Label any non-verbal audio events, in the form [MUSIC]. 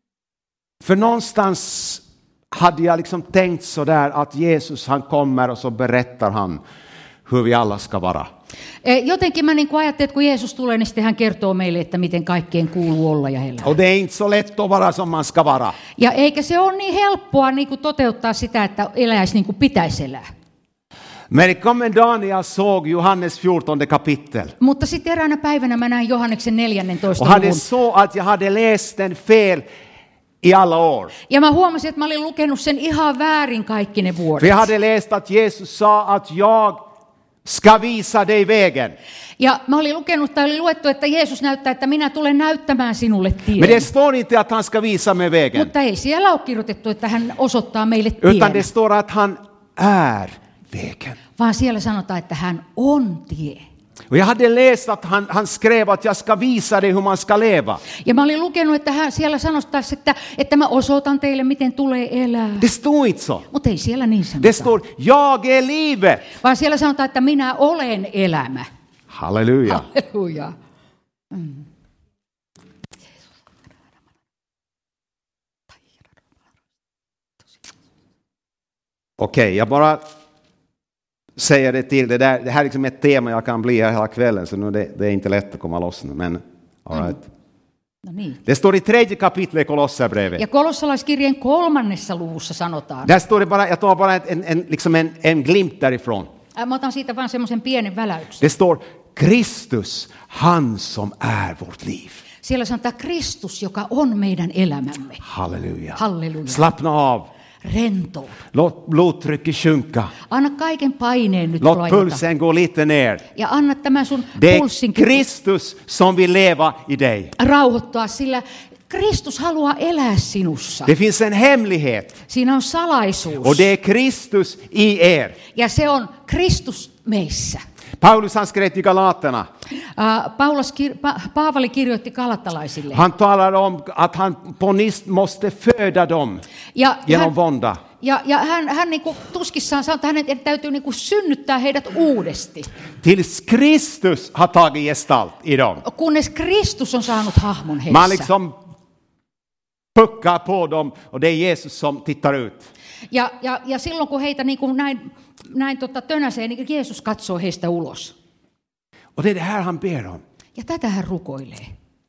För någonstans hade jag liksom tänkt så där att Jesus han kommer och så berättar han hur vi alla ska vara. Eh, Jotenkin mä niin kuin ajattelin, että kun Jeesus tulee, niin sitten hän kertoo meille, että miten kaikkeen kuuluu olla ja elää. Och det är inte så lätt att vara som man ska vara. Ja eikä se ole niin helppoa niin kuin toteuttaa sitä, että eläisi niin kuin pitäisi elää. Men det kom en dag när jag såg Johannes 14 kapitel. Mutta sitten eräänä päivänä mä näin Johanneksen 14 Och hade luvun. så att jag hade läst den fel i alla år. Ja mä huomasin, että mä olin lukenut sen ihan väärin kaikki ne För vuodet. jag hade läst att Jesus sa att jag ska visa dig vägen. Ja mä olin lukenut tai oli luettu, että Jeesus näyttää, että minä tulen näyttämään sinulle tien. Men det står inte att han ska visa mig vägen. Mutta ei siellä ole kirjoitettu, että hän osoittaa meille Utan det tien, står att han är vägen. vaan siellä sanotaan, että hän on tie. Och jag hade läst att han, han skrev att jag ska visa dig hur man ska leva. Ja mä olin lukenut, että hän siellä sanotaan, että, että mä osoitan teille, miten tulee elää. Det stod inte så. Mutta ei siellä niin sanota, Det står, jag är livet. vaan siellä sanotaan, että minä olen elämä. [LAUGHS] Halleluja. Halleluja. Okej, jag bara säger det till. Det, där, det här är liksom ett tema jag kan bli här hela kvällen, så nu det, det är inte lätt att komma loss nu. Men, all right. No niin. Det står i tredje kapitlet i Kolosserbrevet. Ja kolossalaiskirjeen kolmannessa luvussa sanotaan, Där står det bara, jag tar bara en, en, liksom en, en glimt därifrån. Ää, mä otan siitä vain semmoisen pienen väläyksen. Det står Kristus, han som är vårt liv. Siellä sanotaan Kristus, joka on meidän elämämme. Halleluja. Halleluja. Slappna av. Rentoudu. Låt blodtrycket sjunka. Anna kaiken paineen nyt Låt laidata. pulsen gå lite ner. Ja anna tämän sun Det är pulssin Kristus som vill leva i dig. rauhoittua, sillä Kristus haluaa elää sinussa. Det finns en hemlighet. Siinä on salaisuus Och det är Kristus i er. ja se on Kristus meissä. Paulus han skrev till Galaterna. Äh, Paulus, kir- pa- Paavali kirjoitti kalatalaisille. Han talar om att han på nytt måste föda dem Ja, ja genom vånda. Ja, ja hän, hän niin kuin tuskissaan sanoi, että hänen täytyy niin kuin synnyttää heidät uudesti, Tills Kristus har tagit gestalt i dem. kunnes Kristus on saanut hahmon heissä. Man liksom puckar på dem och det är Jesus som tittar ut. Ja, ja, ja silloin kun heitä niin kuin näin, näin tota tönäsee, niin Jeesus katsoo heistä ulos. Och det är det här han ber om. Ja tätä hän rukoilee.